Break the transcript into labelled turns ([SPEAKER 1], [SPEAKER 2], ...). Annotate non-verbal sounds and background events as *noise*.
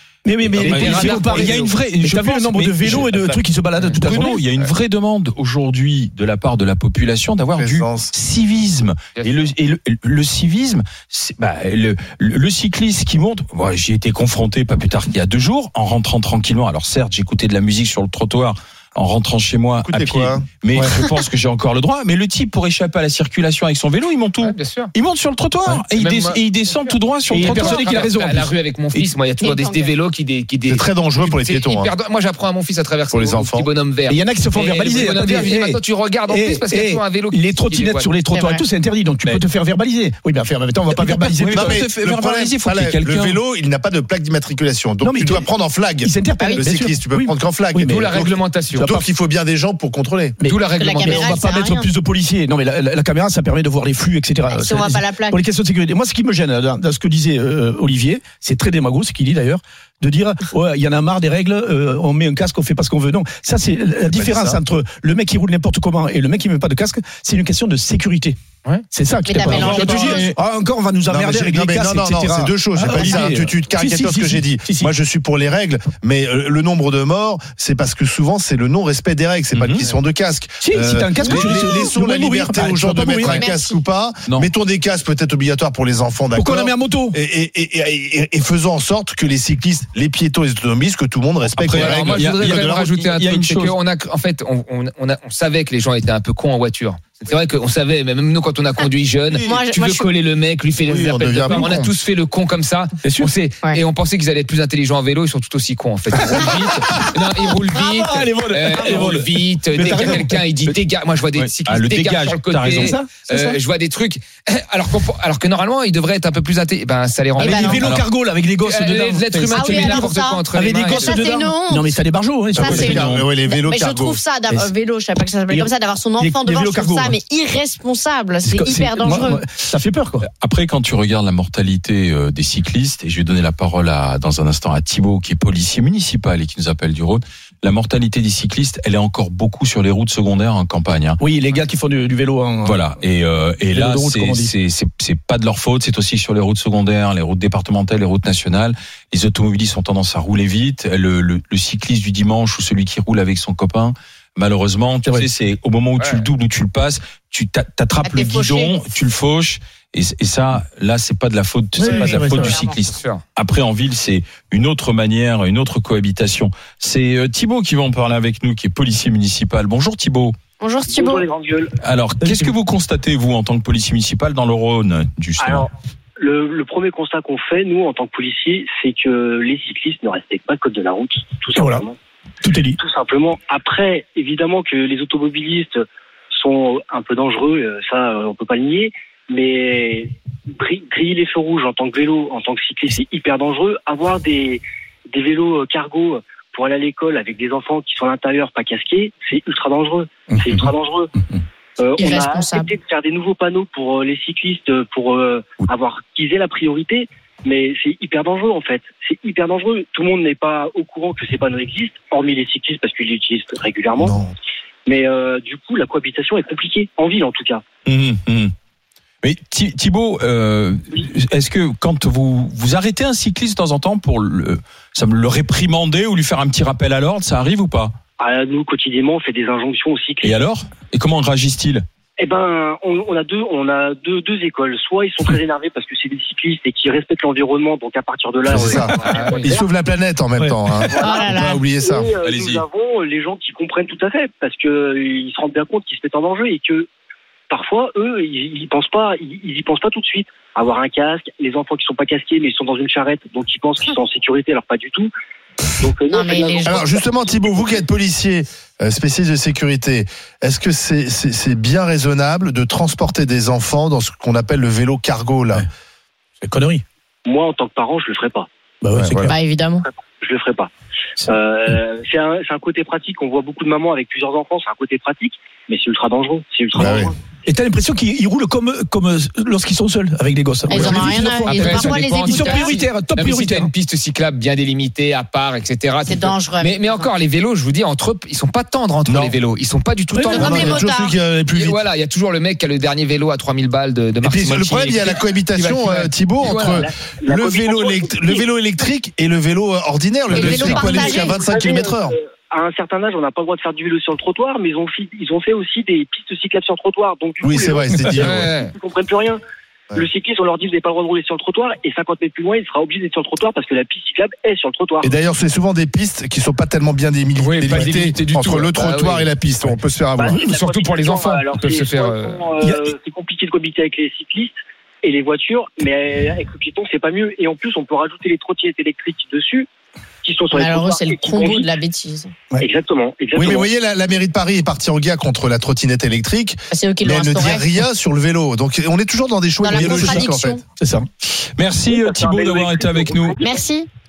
[SPEAKER 1] Mais oui, mais
[SPEAKER 2] Non,
[SPEAKER 1] les
[SPEAKER 2] mais
[SPEAKER 1] policiers
[SPEAKER 2] radars,
[SPEAKER 1] ont parlé.
[SPEAKER 2] il y a une vraie-
[SPEAKER 1] Mais
[SPEAKER 2] je
[SPEAKER 1] T'as vu
[SPEAKER 2] pense,
[SPEAKER 1] le nombre
[SPEAKER 2] mais
[SPEAKER 1] de vélos et de
[SPEAKER 2] je-
[SPEAKER 1] trucs qui se baladent tout à
[SPEAKER 2] Bruno, il y a une vraie demande aujourd'hui de la part de la population d'avoir du
[SPEAKER 3] Présence.
[SPEAKER 2] civisme. Et le, et le, le civisme, c'est- bah, le, le- le cycliste qui monte, moi j'y ai été confronté pas plus tard qu'il y a deux jours, en rentrant tranquillement. Alors certes, j'écoutais de la musique sur le trottoir en rentrant chez moi à
[SPEAKER 3] Écoutez
[SPEAKER 2] pied,
[SPEAKER 3] quoi hein
[SPEAKER 2] mais
[SPEAKER 3] Ouais.
[SPEAKER 2] je pense que j'ai encore le droit. Mais le type, pour échapper à la circulation avec son vélo, il monte tout.
[SPEAKER 4] Ouais, bien sûr.
[SPEAKER 2] Il monte sur le trottoir et, il
[SPEAKER 4] Même
[SPEAKER 2] des-
[SPEAKER 4] moi-
[SPEAKER 2] et il descend tout droit sur
[SPEAKER 1] Et
[SPEAKER 2] le
[SPEAKER 1] il y a
[SPEAKER 2] trottoir.
[SPEAKER 1] personne qui a raison, en
[SPEAKER 4] À Ah, la
[SPEAKER 1] plus.
[SPEAKER 4] rue avec mon fils, moi, il y a toujours des, des vélos qui des, qui des-
[SPEAKER 3] C'est très dangereux pour les
[SPEAKER 4] c'est
[SPEAKER 3] piétons.
[SPEAKER 4] hyper
[SPEAKER 3] hein.
[SPEAKER 4] do- Moi, j'apprends à mon fils à travers
[SPEAKER 3] Pour les
[SPEAKER 4] son
[SPEAKER 3] enfants.
[SPEAKER 4] petit bonhomme vert.
[SPEAKER 1] Et il y en a qui se font
[SPEAKER 4] Et
[SPEAKER 1] verbaliser.
[SPEAKER 4] le bonhomme
[SPEAKER 1] attendez,
[SPEAKER 4] vert, je dis,
[SPEAKER 1] eh,
[SPEAKER 4] Maintenant, tu regardes en
[SPEAKER 1] eh,
[SPEAKER 4] plus parce qu'il y a
[SPEAKER 1] eh,
[SPEAKER 4] toujours un vélo. qui- qui
[SPEAKER 1] Les
[SPEAKER 4] les
[SPEAKER 1] trottinettes
[SPEAKER 4] voit.
[SPEAKER 1] sur les trottoirs et tout, c'est interdit. Donc tu
[SPEAKER 2] Mais-
[SPEAKER 1] peux te faire verbaliser. Oui, mais enfin, en même temps, on va *laughs* pas
[SPEAKER 2] Mais-
[SPEAKER 1] verbaliser.
[SPEAKER 2] mais-
[SPEAKER 1] tout
[SPEAKER 3] Non,
[SPEAKER 1] le
[SPEAKER 3] mais
[SPEAKER 1] temps.
[SPEAKER 2] se fait
[SPEAKER 3] le,
[SPEAKER 2] verbaliser,
[SPEAKER 3] problème,
[SPEAKER 2] il faut qu'il y ait
[SPEAKER 3] voilà, le
[SPEAKER 2] quelqu'un.
[SPEAKER 3] vélo, il n'a pas de plaque d'immatriculation. Donc
[SPEAKER 1] Non, mais
[SPEAKER 3] tu
[SPEAKER 1] tu-
[SPEAKER 3] dois prendre en flag.
[SPEAKER 1] Ils s'interpellent.
[SPEAKER 3] Le
[SPEAKER 1] bien sûr.
[SPEAKER 3] cycliste, tu peux
[SPEAKER 1] Ah Oui,
[SPEAKER 3] prendre qu'en flag.
[SPEAKER 1] Oui, mais-
[SPEAKER 4] D'où
[SPEAKER 3] donc,
[SPEAKER 4] la réglementation.
[SPEAKER 1] Tu vas
[SPEAKER 3] donc, il faut bien des gens pour contrôler.
[SPEAKER 1] mais-
[SPEAKER 4] D'où la
[SPEAKER 5] la
[SPEAKER 4] réglementation.
[SPEAKER 1] Ah, Mais on
[SPEAKER 5] caméra,
[SPEAKER 1] va
[SPEAKER 5] elle
[SPEAKER 1] pas
[SPEAKER 5] sert à
[SPEAKER 1] mettre
[SPEAKER 5] rien.
[SPEAKER 1] plus de policiers. Non, mais la, la- la caméra, ça permet de voir les flux, etc.
[SPEAKER 5] Si on voit pas la plaque.
[SPEAKER 1] Pour les questions de sécurité. Moi, ce qui me gêne euh, dans, dans ce que disait euh, Olivier, c'est très démago ce qu'il dit d'ailleurs, de
[SPEAKER 5] *laughs*
[SPEAKER 1] dire ouais, il y en a marre des règles, euh, on met un casque, on fait pas ce qu'on veut. Non, ça c'est la différence
[SPEAKER 3] ça.
[SPEAKER 1] entre le mec qui roule n'importe comment et le mec qui met pas de casque, c'est une question de sécurité.
[SPEAKER 4] Ouais.
[SPEAKER 1] C'est ça qui
[SPEAKER 5] Mais
[SPEAKER 1] t'as
[SPEAKER 5] t'as
[SPEAKER 1] pas.
[SPEAKER 5] mélangé
[SPEAKER 1] Je te
[SPEAKER 5] deux
[SPEAKER 1] dis,
[SPEAKER 5] choses.
[SPEAKER 1] ah, encore on va nous
[SPEAKER 3] Non, mais
[SPEAKER 1] emmerder
[SPEAKER 3] j'ai-
[SPEAKER 1] avec
[SPEAKER 3] non,
[SPEAKER 1] les
[SPEAKER 3] mais
[SPEAKER 1] casques,
[SPEAKER 3] non, non, non,
[SPEAKER 1] etc.
[SPEAKER 3] c'est deux choses. J'ai
[SPEAKER 1] Ah,
[SPEAKER 3] pas dit ça.
[SPEAKER 1] Olivier,
[SPEAKER 3] Tu, tu
[SPEAKER 1] si,
[SPEAKER 3] caricatures
[SPEAKER 1] si,
[SPEAKER 3] ce que
[SPEAKER 1] si, si,
[SPEAKER 3] j'ai dit.
[SPEAKER 1] si, si.
[SPEAKER 3] Moi, je suis pour les règles, mais euh, le nombre de morts, c'est parce que souvent, c'est le non-respect des règles. C'est pas
[SPEAKER 2] Mhm.
[SPEAKER 3] une question de casque. Euh,
[SPEAKER 1] Si, si t'as un casque,
[SPEAKER 3] mais-
[SPEAKER 1] tu risques de-
[SPEAKER 3] Laissons
[SPEAKER 1] de
[SPEAKER 3] la
[SPEAKER 1] mourir.
[SPEAKER 3] liberté
[SPEAKER 1] Ah, tu
[SPEAKER 3] aux gens
[SPEAKER 1] vas
[SPEAKER 3] de
[SPEAKER 1] pas
[SPEAKER 3] mettre
[SPEAKER 1] mourir.
[SPEAKER 3] un
[SPEAKER 5] Merci.
[SPEAKER 3] casque ou pas.
[SPEAKER 2] Non.
[SPEAKER 3] Mettons des casques peut-être obligatoires pour les enfants, d'accord.
[SPEAKER 1] Pourquoi on la met en moto
[SPEAKER 3] et, et, et, et- et faisons en sorte que les cyclistes, les piétons et les autonomistes, que tout le monde respecte
[SPEAKER 2] Après,
[SPEAKER 3] les
[SPEAKER 4] Alors,
[SPEAKER 3] règles.
[SPEAKER 4] moi,
[SPEAKER 2] Il y
[SPEAKER 4] je
[SPEAKER 2] a-
[SPEAKER 4] voudrais
[SPEAKER 2] il y a
[SPEAKER 4] quand
[SPEAKER 2] de
[SPEAKER 4] même
[SPEAKER 2] la-
[SPEAKER 4] rajouter un
[SPEAKER 2] il y a
[SPEAKER 4] truc.
[SPEAKER 2] une
[SPEAKER 4] C'est
[SPEAKER 2] chose.
[SPEAKER 4] qu'on a, en fait, on, on, on, a, on savait que les gens étaient un peu cons en voiture. C'est vrai qu'on savait, mais même nous, quand on a conduit jeune,
[SPEAKER 5] Moi, je-
[SPEAKER 4] tu
[SPEAKER 5] moi,
[SPEAKER 4] veux
[SPEAKER 5] je-
[SPEAKER 4] coller le mec, lui faire
[SPEAKER 3] Oui,
[SPEAKER 4] les
[SPEAKER 3] on
[SPEAKER 4] appels de
[SPEAKER 3] devient
[SPEAKER 4] part.
[SPEAKER 3] un peu
[SPEAKER 4] On a
[SPEAKER 3] con.
[SPEAKER 4] tous fait le con comme ça.
[SPEAKER 1] Bien sûr.
[SPEAKER 4] On sait.
[SPEAKER 5] Ouais.
[SPEAKER 4] Et on pensait qu'ils allaient être plus intelligents en vélo, ils sont tout aussi cons en fait. Ils roulent vite. Non, ils roulent vite.
[SPEAKER 1] Ah, les vols.
[SPEAKER 4] Euh,
[SPEAKER 1] Ah,
[SPEAKER 4] ils
[SPEAKER 1] les
[SPEAKER 4] roulent
[SPEAKER 1] vols.
[SPEAKER 4] vite. Dès qu'il y
[SPEAKER 1] t'as
[SPEAKER 4] a
[SPEAKER 1] raison.
[SPEAKER 4] quelqu'un, il dit dégage. Moi, je vois des
[SPEAKER 2] Ouais.
[SPEAKER 4] cyclistes
[SPEAKER 2] Ah, le
[SPEAKER 4] dégage
[SPEAKER 2] dégage,
[SPEAKER 4] sur le
[SPEAKER 2] t'as
[SPEAKER 4] côté.
[SPEAKER 2] raison.
[SPEAKER 1] C'est ça, c'est
[SPEAKER 4] Euh,
[SPEAKER 1] ça.
[SPEAKER 4] je vois des trucs. *laughs* Alors, qu'on- alors que normalement, ils devraient être un peu plus intelligents. Ben, ça les rend.
[SPEAKER 5] Eh
[SPEAKER 1] Avec
[SPEAKER 5] ben
[SPEAKER 1] des
[SPEAKER 5] non.
[SPEAKER 1] vélos
[SPEAKER 2] Alors-
[SPEAKER 1] cargo, là, avec des gosses
[SPEAKER 4] Euh,
[SPEAKER 1] dedans.
[SPEAKER 4] L'être humain
[SPEAKER 5] Ah
[SPEAKER 4] qui
[SPEAKER 5] oui,
[SPEAKER 4] met
[SPEAKER 5] alors
[SPEAKER 4] n'importe
[SPEAKER 5] ça.
[SPEAKER 4] quoi entre les
[SPEAKER 1] Avec
[SPEAKER 4] mains.
[SPEAKER 1] des
[SPEAKER 4] et-
[SPEAKER 1] gosses
[SPEAKER 5] Ça, c'est
[SPEAKER 1] dedans.
[SPEAKER 5] une honte.
[SPEAKER 1] Non, mais t'as des barjots. hein,
[SPEAKER 5] Ça,
[SPEAKER 1] pas
[SPEAKER 5] c'est
[SPEAKER 1] possible.
[SPEAKER 5] une honte.
[SPEAKER 3] Ouais, les vélos
[SPEAKER 5] Mais je
[SPEAKER 3] cargo.
[SPEAKER 5] trouve ça,
[SPEAKER 1] Mais
[SPEAKER 5] d'avoir
[SPEAKER 1] c'est-
[SPEAKER 5] vélo, je sais pas que ça
[SPEAKER 1] Il
[SPEAKER 5] s'appelle
[SPEAKER 1] y a-
[SPEAKER 5] comme ça, d'avoir son
[SPEAKER 1] il y a
[SPEAKER 5] enfant
[SPEAKER 1] des
[SPEAKER 5] devant, je
[SPEAKER 1] vélos
[SPEAKER 5] trouve ça,
[SPEAKER 1] cargo,
[SPEAKER 5] mais irresponsable. C'est
[SPEAKER 1] C'est-
[SPEAKER 5] hyper
[SPEAKER 1] moi, moi,
[SPEAKER 5] dangereux.
[SPEAKER 1] Ça fait peur, quoi.
[SPEAKER 2] Après, quand tu regardes la mortalité euh, des cyclistes, et je vais donner la parole à, dans un instant à Thibaut, qui est policier municipal et qui nous appelle du Rhône, la mortalité des cyclistes, elle est encore beaucoup sur les routes secondaires en campagne. hein.
[SPEAKER 1] Oui, les gars qui font du, du vélo en.
[SPEAKER 2] Voilà. Et, euh, et
[SPEAKER 1] Vélo
[SPEAKER 2] là,
[SPEAKER 1] de route, comme
[SPEAKER 2] c'est-
[SPEAKER 1] on dit.
[SPEAKER 2] c'est c'est- c'est pas de leur faute. C'est aussi sur les routes secondaires, les routes départementales, les routes nationales. Les automobilistes ont tendance à rouler vite. Le, le- le cycliste du dimanche ou celui qui roule avec son copain, malheureusement, tu
[SPEAKER 1] C'est vrai.
[SPEAKER 2] sais, c'est au moment où tu
[SPEAKER 4] Ouais.
[SPEAKER 2] le doubles ou tu le passes, tu t'a-
[SPEAKER 5] Ah,
[SPEAKER 2] t'attrapes
[SPEAKER 5] t'es
[SPEAKER 2] le guidon,
[SPEAKER 5] fauché.
[SPEAKER 2] tu le fauches. Et, et ça, là, c'est pas de la faute,
[SPEAKER 1] Oui,
[SPEAKER 2] c'est pas
[SPEAKER 1] oui,
[SPEAKER 2] de la
[SPEAKER 1] oui,
[SPEAKER 2] faute du
[SPEAKER 1] c'est
[SPEAKER 5] vrai.
[SPEAKER 2] cycliste.
[SPEAKER 4] Bien sûr.
[SPEAKER 2] Après, en ville, c'est une autre manière, une autre cohabitation. C'est euh, Thibaut qui va en parler avec nous, qui est policier municipal. Bonjour Thibaut.
[SPEAKER 5] Bonjour Thibault.
[SPEAKER 6] les grandes gueules.
[SPEAKER 2] Alors, qu'est-ce que vous constatez, vous, en tant que policier municipal, dans le Rhône, justement
[SPEAKER 6] Alors, le, le premier constat qu'on fait, nous, en tant que policiers, c'est que les cyclistes ne respectent pas le code de la route, tout
[SPEAKER 1] Voilà.
[SPEAKER 6] simplement.
[SPEAKER 1] Tout est dit.
[SPEAKER 6] Tout simplement. Après, évidemment que les automobilistes sont un peu dangereux, euh, ça, euh, on peut pas le nier, mais gri- griller les feux rouges en tant que vélo, en tant que cycliste, c'est hyper dangereux. Avoir des, des vélos euh, cargo pour aller à l'école avec des enfants qui sont à l'intérieur, pas casqués, c'est ultra dangereux. C'est ultra dangereux. Euh, on a
[SPEAKER 5] Irresponsable.
[SPEAKER 6] accepté de faire des nouveaux panneaux pour euh, les cyclistes euh, pour euh, avoir qu'ils aient la priorité, mais c'est hyper dangereux en fait. C'est hyper dangereux. Tout le monde n'est pas au courant que ces panneaux existent, hormis les cyclistes parce qu'ils les utilisent régulièrement.
[SPEAKER 3] Non.
[SPEAKER 6] Mais euh, du coup, la cohabitation est compliquée, en ville en tout cas.
[SPEAKER 2] Hum, hum. Mais Thi- Thibaut, euh, est-ce que quand vous, vous arrêtez un cycliste de temps en temps pour le, ça me le réprimander ou lui faire un petit rappel à l'ordre, ça arrive ou pas
[SPEAKER 6] Ah, nous, quotidiennement, on fait des injonctions aux
[SPEAKER 2] Et
[SPEAKER 6] cyclistes.
[SPEAKER 2] alors Et comment réagissent-ils
[SPEAKER 6] Eh ben, on, on a deux, on a deux, deux écoles. Soit ils sont très énervés parce que c'est des cyclistes et qui respectent l'environnement, donc à partir de là,
[SPEAKER 3] C'est
[SPEAKER 6] on-
[SPEAKER 3] ça.
[SPEAKER 4] Ah, oui.
[SPEAKER 3] Ils sauvent la planète en même
[SPEAKER 1] Ouais.
[SPEAKER 3] temps. Hein.
[SPEAKER 5] Oh là là.
[SPEAKER 3] Faut pas oublier ça.
[SPEAKER 6] Et, euh,
[SPEAKER 2] Allez-y.
[SPEAKER 6] nous avons les gens qui comprennent tout à fait, parce que euh, ils se rendent bien compte qu'ils se mettent en danger et que parfois, eux, ils, ils pensent pas, ils, ils y pensent pas tout de suite. Avoir un casque, les enfants qui sont pas casqués mais ils sont dans une charrette, donc ils pensent qu'ils sont en sécurité, alors pas du tout. Donc, euh, nous,
[SPEAKER 5] Non,
[SPEAKER 6] on fait
[SPEAKER 5] mais
[SPEAKER 6] de la
[SPEAKER 5] les
[SPEAKER 6] vente.
[SPEAKER 3] Alors justement, Thibault, vous qui êtes policier, euh, spécialiste de sécurité, est-ce que c'est c'est- c'est bien raisonnable de transporter des enfants dans ce qu'on appelle le vélo cargo là
[SPEAKER 1] C'est connerie.
[SPEAKER 6] moi, en tant que parent, je le ferai pas.
[SPEAKER 1] Bah ouais,
[SPEAKER 3] Ouais,
[SPEAKER 1] c'est
[SPEAKER 3] voilà.
[SPEAKER 1] clair.
[SPEAKER 5] Bah évidemment.
[SPEAKER 6] Je le ferai pas.
[SPEAKER 1] C'est-
[SPEAKER 6] Euh, c'est un, c'est un côté pratique. On voit beaucoup de mamans avec plusieurs enfants. C'est un côté pratique, mais c'est ultra dangereux. C'est ultra
[SPEAKER 3] Bah
[SPEAKER 6] dangereux.
[SPEAKER 1] Et t'as l'impression qu'ils ils roulent comme, comme euh, lorsqu'ils sont seuls avec les gosses.
[SPEAKER 5] Ils
[SPEAKER 1] Je
[SPEAKER 5] en
[SPEAKER 1] l'ai
[SPEAKER 5] ont
[SPEAKER 1] vu
[SPEAKER 5] rien
[SPEAKER 1] plusieurs
[SPEAKER 5] à
[SPEAKER 1] fois.
[SPEAKER 5] Ils
[SPEAKER 4] Après,
[SPEAKER 5] parfois,
[SPEAKER 4] ça
[SPEAKER 5] les
[SPEAKER 4] dépend.
[SPEAKER 1] Ils sont
[SPEAKER 5] écouteurs.
[SPEAKER 1] prioritaires, top
[SPEAKER 4] Non, mais si t'as
[SPEAKER 1] prioritaires.
[SPEAKER 4] une piste cyclable bien délimitée, à part, etc. tu
[SPEAKER 5] C'est
[SPEAKER 4] peux-
[SPEAKER 5] dangereux.
[SPEAKER 4] Mais, mais encore, les vélos, je vous dis, entre eux, ils sont pas tendres entre
[SPEAKER 3] Non.
[SPEAKER 4] les vélos. Ils sont pas du tout
[SPEAKER 1] Oui,
[SPEAKER 4] tendres.
[SPEAKER 5] mais comme
[SPEAKER 3] il y
[SPEAKER 5] les
[SPEAKER 3] a toujours
[SPEAKER 5] motards.
[SPEAKER 3] celui qui allait plus
[SPEAKER 4] Et
[SPEAKER 3] vite.
[SPEAKER 4] voilà, il y a toujours le mec qui a le dernier vélo à 3000 balles de, de
[SPEAKER 3] Et puis,
[SPEAKER 4] Martine
[SPEAKER 3] le problème, il y a la
[SPEAKER 4] qui
[SPEAKER 3] cohabitation,
[SPEAKER 4] va-
[SPEAKER 3] euh, Thibaut,
[SPEAKER 4] Et
[SPEAKER 3] entre
[SPEAKER 4] voilà.
[SPEAKER 6] La
[SPEAKER 3] le, vélo
[SPEAKER 6] cohabitation-
[SPEAKER 3] élect- le vélo électrique et le vélo euh, ordinaire. Le
[SPEAKER 5] Et
[SPEAKER 3] vélo
[SPEAKER 5] le vélo
[SPEAKER 3] électrique peut aller
[SPEAKER 5] partagé.
[SPEAKER 3] jusqu'à 25 km/h.
[SPEAKER 6] euh, à un certain âge, on n'a pas le droit de faire du vélo sur le trottoir, mais ils ont, fi- ils ont fait aussi des pistes cyclables sur le trottoir. Donc, du
[SPEAKER 3] Oui,
[SPEAKER 6] coup,
[SPEAKER 3] c'est
[SPEAKER 6] les
[SPEAKER 3] vrai, c'est dit.
[SPEAKER 4] Ouais,
[SPEAKER 3] ouais.
[SPEAKER 4] ouais.
[SPEAKER 6] gens ne comprennent plus rien.
[SPEAKER 3] Ouais.
[SPEAKER 6] Le cycliste, on leur dit, vous n'avez pas le droit de rouler sur le trottoir, et 50 mètres plus loin, il sera obligé d'être sur le trottoir parce que la piste cyclable est sur le trottoir.
[SPEAKER 3] Et d'ailleurs, c'est souvent des pistes qui sont pas tellement bien démili-
[SPEAKER 4] Oui, pas
[SPEAKER 3] délimitées
[SPEAKER 4] délimitées du
[SPEAKER 3] entre
[SPEAKER 4] tout,
[SPEAKER 3] le
[SPEAKER 4] ouais. Bah
[SPEAKER 3] trottoir
[SPEAKER 4] oui.
[SPEAKER 3] et la piste. On peut se faire
[SPEAKER 6] Bah,
[SPEAKER 3] avoir.
[SPEAKER 6] c'est de la
[SPEAKER 4] ah Surtout pour les
[SPEAKER 6] cohabitation,
[SPEAKER 4] enfants, ils peuvent se
[SPEAKER 6] c'est
[SPEAKER 4] faire,
[SPEAKER 6] soit
[SPEAKER 4] euh,
[SPEAKER 6] ils sont, euh, C'est compliqué de cohabiter avec les cyclistes et les voitures, mais avec le piéton, c'est pas mieux. Et en plus, on peut rajouter les trottinettes électriques dessus, qui sont sur les
[SPEAKER 5] Alors,
[SPEAKER 6] trottoirs
[SPEAKER 5] c'est le
[SPEAKER 6] et qui vont
[SPEAKER 5] combo de
[SPEAKER 6] vite.
[SPEAKER 5] la bêtise.
[SPEAKER 6] Exactement, exactement.
[SPEAKER 3] Oui, mais vous voyez, la, la mairie de Paris est partie en guerre contre la trottinette électrique,
[SPEAKER 5] C'est eux qui
[SPEAKER 3] mais
[SPEAKER 5] l'ont
[SPEAKER 3] elle ne dit
[SPEAKER 5] instauré.
[SPEAKER 3] rien sur le vélo. Donc, on est toujours dans des choix
[SPEAKER 5] Dans la
[SPEAKER 3] idéologiques, en fait.
[SPEAKER 5] contradiction.
[SPEAKER 1] C'est ça.
[SPEAKER 2] Merci euh, Thibaut d'avoir été avec nous.
[SPEAKER 5] Merci.